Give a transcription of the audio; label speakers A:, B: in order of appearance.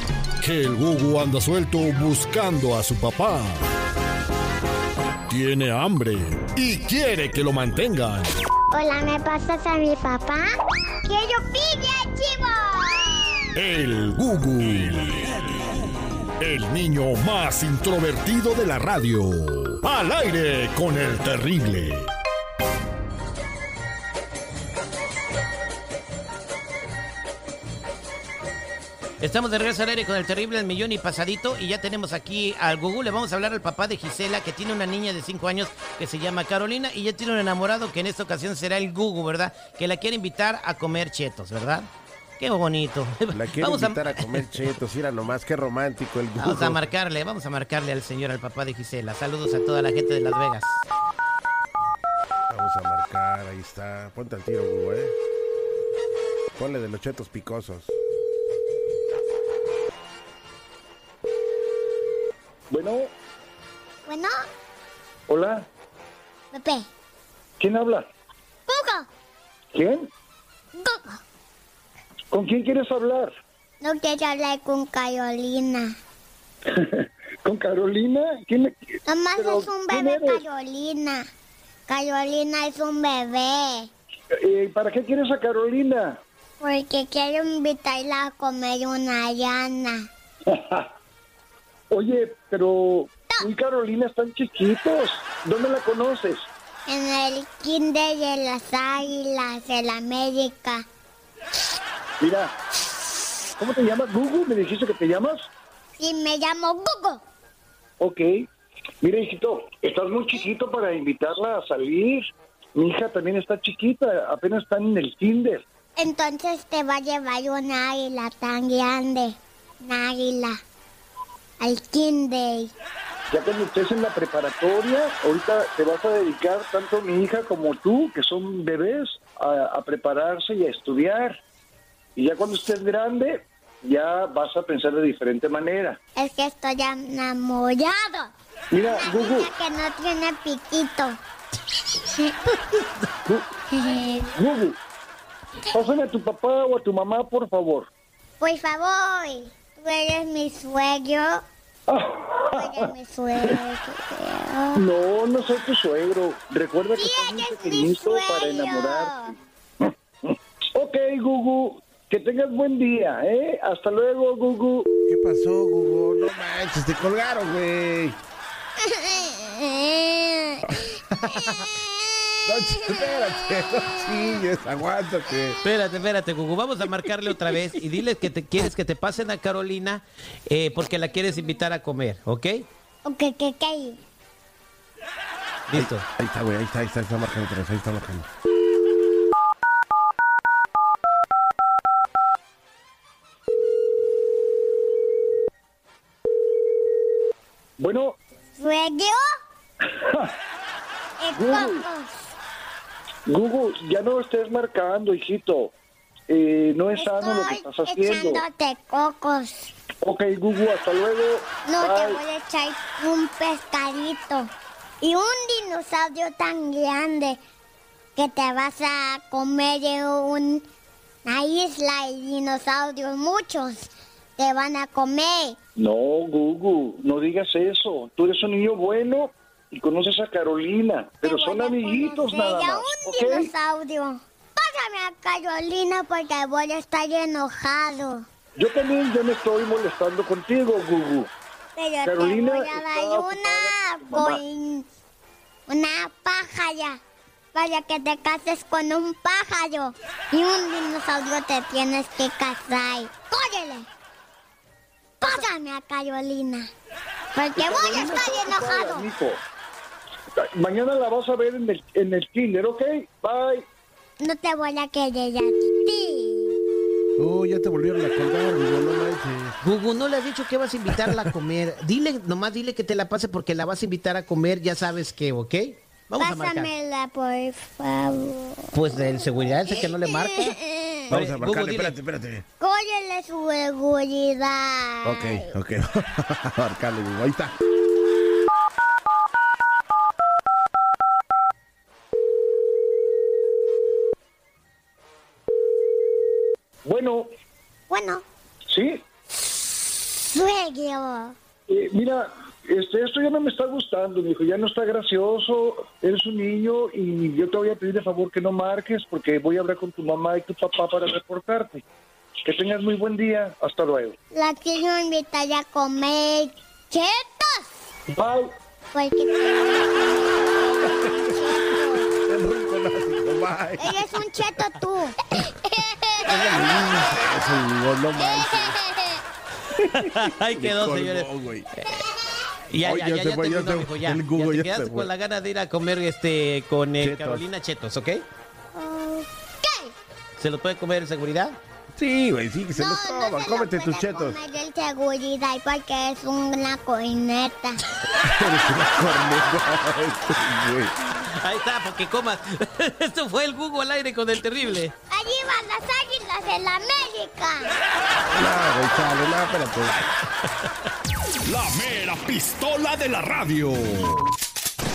A: que el Gugu anda suelto buscando a su papá. Tiene hambre y quiere que lo mantengan.
B: Hola, ¿me pasas a mi papá? ¡Que yo pille, chivo!
A: El Gugu. El niño más introvertido de la radio. Al aire con el terrible.
C: Estamos de regreso al aire con el terrible El Millón y Pasadito y ya tenemos aquí al Google. Le vamos a hablar al papá de Gisela que tiene una niña de 5 años que se llama Carolina y ya tiene un enamorado que en esta ocasión será el Gugu, ¿verdad? Que la quiere invitar a comer chetos, ¿verdad? Qué bonito.
D: La quiere invitar a... a... comer chetos, mira nomás, qué romántico el Gugu.
C: Vamos a marcarle, vamos a marcarle al señor, al papá de Gisela. Saludos a toda la gente de Las Vegas.
D: Vamos a marcar, ahí está. Ponte al tiro, Gugu, ¿eh? Ponle de los chetos picosos.
E: Bueno,
B: Bueno,
E: hola,
B: Pepe.
E: ¿quién habla?
B: Poco,
E: ¿Quién?
B: poco.
E: ¿Con quién quieres hablar?
B: No quiero hablar con Carolina.
E: ¿Con Carolina? ¿Quién le-
B: Nomás
E: Pero,
B: es un
E: ¿quién
B: bebé
E: eres?
B: Carolina. Carolina es un bebé.
E: eh, ¿Para qué quieres a Carolina?
B: Porque quiero invitarla a comer una llana.
E: Oye, pero tú y Carolina están chiquitos. ¿Dónde la conoces?
B: En el kinder de las águilas de la América.
E: Mira, ¿cómo te llamas? ¿Gugu? ¿Me dijiste que te llamas?
B: Y me llamo Gugu.
E: Ok. Mira, hijito, estás muy chiquito para invitarla a salir. Mi hija también está chiquita, apenas están en el kinder.
B: Entonces te va a llevar una águila tan grande. Una águila. Al kinder.
E: Ya cuando estés en la preparatoria, ahorita te vas a dedicar tanto mi hija como tú, que son bebés, a, a prepararse y a estudiar. Y ya cuando estés grande, ya vas a pensar de diferente manera.
B: Es que estoy enamorado.
E: Mira,
B: Una
E: Gugu,
B: niña que no tiene piquito.
E: Gugu, pásame a tu papá o a tu mamá, por favor.
B: Por favor, tú eres mi suegro.
E: Ah.
B: Tú eres mi suegro.
E: No, no soy tu suegro. Recuerda que
B: Sí,
E: estás muy
B: eres mi
E: pequeñito para
B: suegro.
E: enamorarte. Ok, Gugu, que tengas buen día, ¿eh? Hasta luego, Gugu.
D: ¿Qué pasó, Gugu? No manches, te colgaron, güey. No, ch- espérate, no chilles, aguántate.
C: Espérate, espérate, Gugu. Vamos a marcarle otra vez y dile que te quieres que te pasen a Carolina eh, porque la quieres invitar a comer, ¿ok?
B: Ok, ok, ok.
C: Listo.
D: Ahí está, güey, ahí está, ahí está, ahí está marcando otra vez, ahí está marcando.
E: Bueno,
B: ¿Suegro? Eh, pocos.
E: Gugu, ya no estés marcando, hijito. Eh, no es sano lo que
B: Estoy
E: estás haciendo.
B: echándote cocos.
E: Ok, Gugu, hasta luego.
B: No, te
E: Bye.
B: voy a echar un pescadito y un dinosaurio tan grande que te vas a comer en un- una isla y dinosaurios muchos te van a comer.
E: No, Gugu, no digas eso. Tú eres un niño bueno y conoces a Carolina, pero
B: Te
E: son
B: voy a
E: amiguitos
B: conocer
E: nada
B: a
E: más.
B: un
E: ¿Ok?
B: dinosaurio. Pásame a Carolina porque voy a estar enojado.
E: Yo también ya me estoy molestando contigo, Gugu.
B: Pero
E: Carolina
B: te voy a
E: está
B: dar
E: ocupada
B: una
E: con su mamá.
B: con una pájara para que te cases con un pájaro y un dinosaurio te tienes que casar. ¡Córrele! Pásame a Carolina, porque voy a
E: Carolina
B: estar
E: está ocupada,
B: enojado.
E: mijo. Mañana la vas a ver en el, en el Tinder, ¿ok? Bye.
B: No te voy a querer a ti.
D: Uh, ya te volvieron a colgar, Gugu, no manches.
C: Gugu, no le has dicho que vas a invitarla a comer. Dile, nomás dile que te la pase porque la vas a invitar a comer, ya sabes que, ¿ok? Vamos a marcar.
B: Pásamela, por favor.
C: Pues de seguridad es el que no le marca.
D: Vamos a
C: Gugu,
D: marcarle,
C: dile.
D: espérate, espérate.
B: Córrele su seguridad.
D: Ok, ok, a marcarle, Gugu, ahí está.
E: Bueno,
B: Bueno,
E: ¿sí?
B: suegro.
E: Eh, mira, este, esto ya no me está gustando, me dijo, ya no está gracioso, eres un niño y yo te voy a pedir de favor que no marques porque voy a hablar con tu mamá y tu papá para reportarte. Que tengas muy buen día, hasta luego.
B: La quiero invitar a comer chetos. Pues
E: Bye.
B: Porque Cheto.
D: El rico násico, bye.
B: eres un cheto tú.
D: Es un gol, no manches.
C: Ahí quedó,
D: Colgó,
C: señores.
D: güey.
C: Ya,
D: Ay,
C: ya, ya,
D: ya se
C: ya
D: fue,
C: te
D: ya
C: ayudó,
D: se
C: mijo,
D: fue.
C: ya.
D: El Google
C: Ya
D: ya
C: te quedaste
D: se fue.
C: con la gana de ir a comer este con eh,
D: Chetos.
C: Carolina Chetos, ¿ok?
B: ok.
C: ¿Se lo puede comer en seguridad?
D: Sí, güey, sí, que se los
B: no, no
D: toma.
B: se
D: Cómete
B: lo
D: tus
B: puede
D: chetos.
B: comer el seguridad porque es una coineta.
D: Eres una corneta, güey.
C: Ahí está, porque comas. Esto fue el Google al aire con el terrible.
B: Allí van las águilas de la América.
D: No, güey, chale, no, espérate.
A: La mera pistola de la radio.